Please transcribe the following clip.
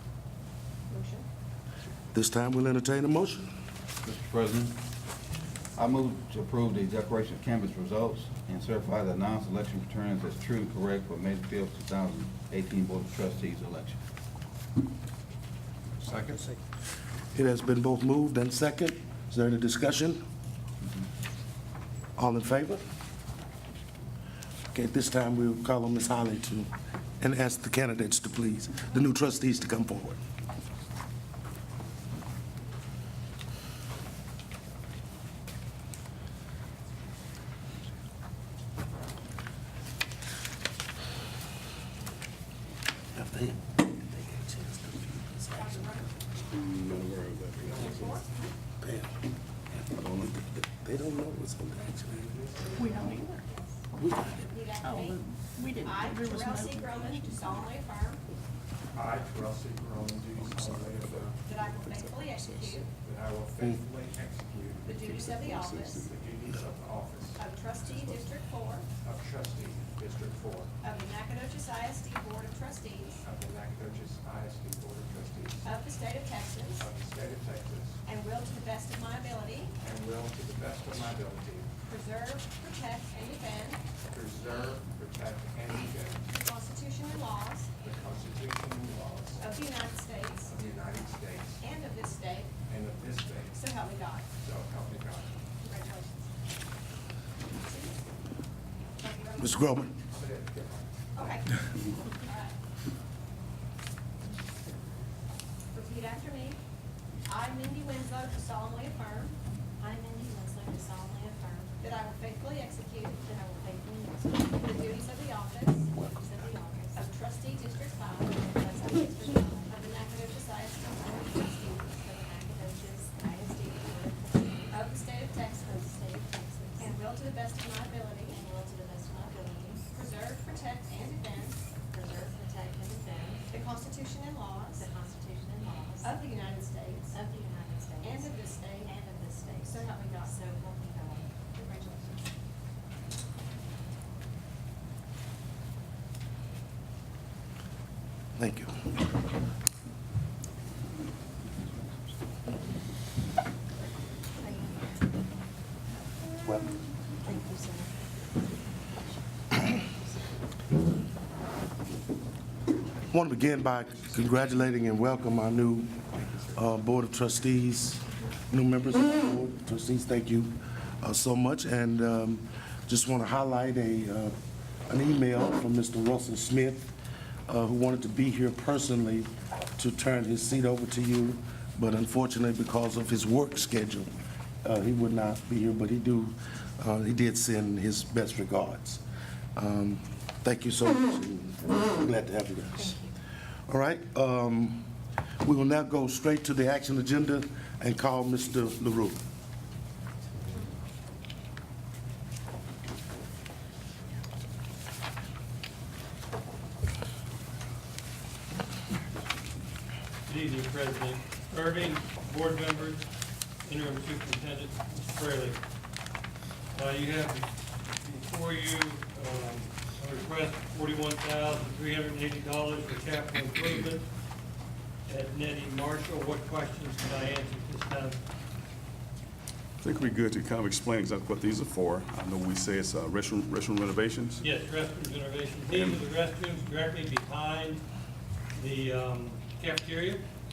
Motion. This time we'll entertain a motion. Mr. President, I move to approve the declaration of canvas results and certify the non-selection returns as true and correct for May fifth, two thousand eighteen Board of Trustees election. It has been both moved and second. Is there any discussion? All in favor? Okay, at this time, we'll call on Ms. Holly to, and ask the candidates to please, the new trustees to come forward. They don't know what's on We don't either. You got Oh, me? but we didn't, I, there was Terrell C. no. Groman, do solemnly affirm I, Terrell C. Pearl, do solemnly affirm that I will faithfully execute that I will faithfully execute the duties of the office the duties of the office of trustee District Four of trustee, District Four, of of the Nacogdoches ISD Board of Trustees the Nacogdoches ISD Board of Trustees of the State of Texas of the State of Texas, and will to the best of my ability and will, to the best of my ability, preserve, protect, and defend preserve, protect, and defend the Constitution and laws the Constitution and laws of the United States of the United States and of this state, and of this state, so help me God. so help me God. Congratulations. Thank you very much. Mr. Groman? Okay. Alright. Repeat after me. I, Mindy Winslow, do solemnly affirm I, Mindy Winslow, do solemnly affirm that I will faithfully execute that I will faithfully execute the duties of the office the duties of the office of trustee District Five of Trustees for the Board of the Nacogdoches ISD of Trustees for the Nacogdoches ISD Board of Trustees of the State of of the Texas State of Texas and will to the best of my ability and will to the best of my ability preserve, protect, and defend preserve, protect, and defend the Constitution and laws the Constitution and laws of the United States of the United States and of this state. and of this state. So help me God. So help me God. Congratulations. Thank you. Thank you, sir. I want to begin by congratulating and welcome our new uh, Board of Trustees, new members of the Board of Trustees. Thank you uh, so much. And um, just want to highlight a, uh, an email from Mr. Russell Smith, uh, who wanted to be here personally to turn his seat over to you, but unfortunately, because of his work schedule, uh, he would not be here, but he do, uh, he did send his best regards. Um, Thank you so much, and glad to have you guys. All right, um, we will now go straight to the action agenda and call Mr. LaRue. Good evening, President Irving, board members, interim superintendent, Mr. Fraley. Uh, you have before you, um, a request for forty-one thousand, three hundred and eighty dollars for capital improvement at Nettie Marshall. What questions can I answer at this time? I think it'd be good to kind of explain exactly what these are for. I know we say it's uh, restroom restroom renovations. Yes, restroom renovations. These are the restrooms directly behind the um, cafeteria.